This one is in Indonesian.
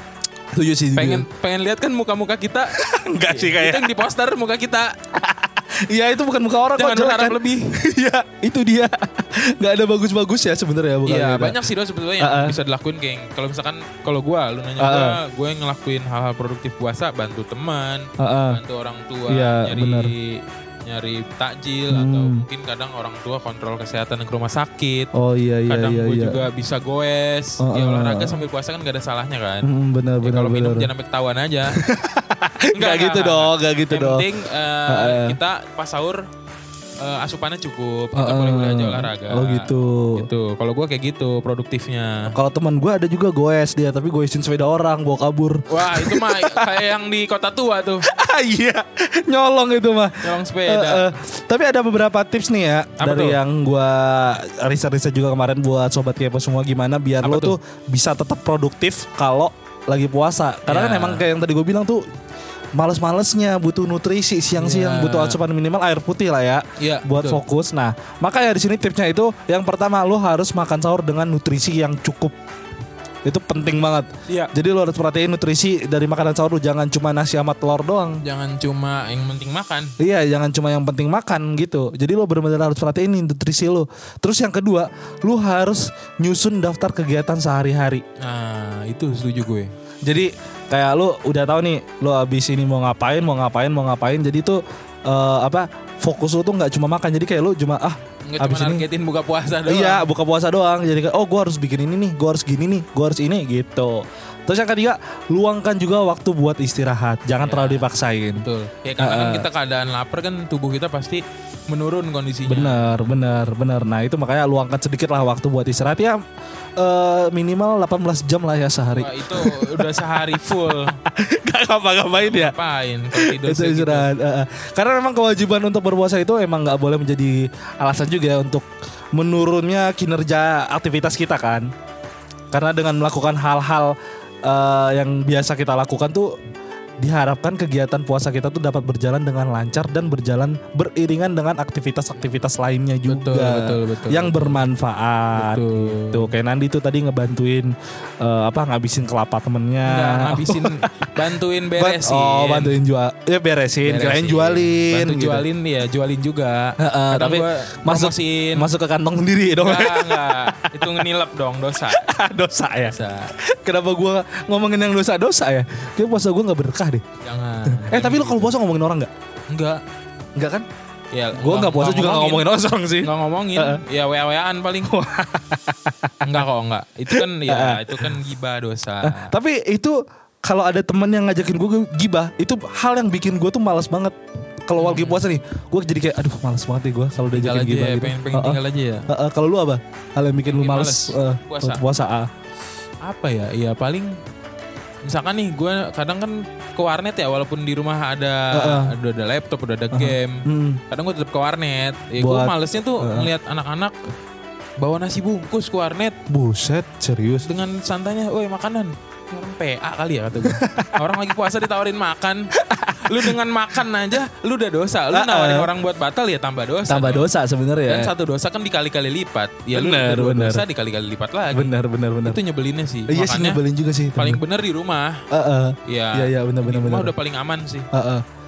Setuju sih juga. Pengen pengen lihat kan muka-muka kita. Enggak Itu sih kayak. yang di poster muka kita. Iya itu bukan muka orang Jangan kok jelek berharap kan. lebih. Iya, itu dia. Nggak ada bagus-bagus ya sebenarnya bukan. Iya beda. banyak sih doa sebetulnya yang Ah, ah. bisa dilakuin geng. Kalau misalkan kalau gua lu nanya Ah, gua, gua yang ngelakuin hal-hal produktif puasa, bantu teman, Ah, ah. bantu orang tua, Iya, nyari benar. nyari takjil atau Hmm. mungkin kadang orang tua kontrol kesehatan ke rumah sakit. Oh iya iya kadang iya gua iya. juga bisa goes, Ah, ya ah. olahraga sambil puasa kan gak ada salahnya kan. Mm, benar Ya, benar kalau minum benar. jangan sampai ketahuan aja. Nggak gitu dong, nggak gitu Yang dong. penting eh, Ah, ah. kita pas sahur eh, asupannya cukup, Ah, kita ah. boleh-boleh aja olahraga. Oh gitu. Gitu. Kalau gua kayak gitu produktifnya. Kalau teman gue ada juga goes dia, tapi goesin sepeda orang, bawa kabur. Wah, itu mah kayak yang di kota tua tuh, Ah, iya, nyolong itu mah. nyolong Eh, eh, sepeda. tapi ada beberapa tips nih ya Apa dari tuh? yang gua riset-riset juga kemarin buat sobat kepo semua gimana biar Apa lo tuh? tuh? bisa tetap produktif kalau lagi puasa. Karena kan Ya. emang kayak yang tadi gue bilang tuh males-malesnya butuh nutrisi Ya. siang-siang butuh asupan minimal air putih lah ya Iya, buat betul. fokus. Nah, maka ya di sini tipsnya itu yang pertama lo harus makan sahur dengan nutrisi yang cukup. Itu penting banget. Iya. Jadi lo harus perhatiin nutrisi dari makanan sahur lo jangan cuma nasi sama telur doang. Jangan cuma yang penting makan. Iya, jangan cuma yang penting makan gitu. Jadi lo benar-benar harus perhatiin nih nutrisi lo. Terus yang kedua, lo harus nyusun daftar kegiatan sehari-hari. Nah, itu setuju gue. Jadi kayak lo udah tahu nih, lo abis ini mau ngapain, mau ngapain, mau ngapain. Jadi tuh eh, apa? Fokus lo tuh nggak cuma makan. Jadi kayak lo cuma ah Enggak abis cuma ini. nargetin buka puasa doang. Iya, buka puasa doang. Jadi kayak oh gue harus bikin ini nih, gue harus gini nih, gue harus ini gitu. Terus yang ketiga, luangkan juga waktu buat istirahat. Jangan Iya. terlalu dipaksain. Betul. Ya karena kan Ah, ah. kita keadaan lapar kan tubuh kita pasti menurun kondisinya. Bener, bener, bener. Nah itu makanya luangkan sedikit lah waktu buat istirahat ya. eh, minimal 18 jam lah ya sehari. Wah, itu udah sehari full. Gak ngapa-ngapain ya. Ngapain kalau tidur Itu segitu? istirahat. eh, eh. Karena memang kewajiban untuk berpuasa itu emang nggak boleh menjadi alasan juga untuk menurunnya kinerja aktivitas kita kan. Karena dengan melakukan hal-hal eh, yang biasa kita lakukan tuh diharapkan kegiatan puasa kita tuh dapat berjalan dengan lancar dan berjalan beriringan dengan aktivitas-aktivitas lainnya juga. Betul, betul, betul. yang bermanfaat. Betul. Tuh kayak Nandi tuh tadi ngebantuin eh, apa ngabisin kelapa temennya. Enggak ngabisin bantuin beresin. Oh bantuin jual, ya beresin, kirain Beresin. jualin. Bantu gitu. jualin ya, jualin juga. Heeh, Kadang tapi gua masuk promosiin. masuk ke kantong sendiri dong. Enggak, enggak. Itu ngenilep dong dosa. dosa ya. Dosa. Kenapa gua ngomongin yang dosa-dosa ya? Kayak puasa gua nggak berkah deh. Jangan. Eh tapi lo kalau puasa ngomongin orang nggak? enggak. Nggak kan? Ya, Gua nggak puasa juga nggak ngomongin orang sih. Enggak ngomongin. Heeh. Ya wa-waan paling. enggak kok, enggak. Itu kan ya, itu kan gibah dosa. Tapi itu kalau ada teman yang ngajakin gue gibah, itu hal yang bikin gue tuh malas banget. Kalau lagi puasa nih, gue jadi kayak aduh malas banget nih gue kalau udah Tinggal jadi Hmm. aja gibah. ya, gitu. pengen pengen Heeh. tinggal aja ya. Heeh, kalau lu apa? Hal yang bikin lu Bikin malas males. eh, Puasa. untuk puasa. ah. Apa ya? Ya paling misalkan nih gue kadang kan ke warnet ya walaupun di rumah ada Heeh. udah ada laptop, udah ada game. Hmm. kadang gue tetap ke warnet ya gue Buat- malesnya tuh Heeh. ngeliat anak-anak bawa nasi bungkus ke warnet Buset, serius. dengan santainya woi makanan Ini orang PA kali ya kata gue orang lagi puasa ditawarin makan lu dengan makan aja lu udah dosa lu Heeh. nawarin orang buat batal ya tambah dosa Tambah dosa dan sebenarnya. ya. satu dosa kan dikali-kali lipat ya lu Bener, dua bener. dosa dikali-kali lipat lagi Benar, benar, benar. itu nyebelinnya sih Iya sih makanya nyebelin juga sih. paling bener di rumah Heeh. ya Iya, iya, benar, di benar, rumah benar. udah paling aman sih Heeh.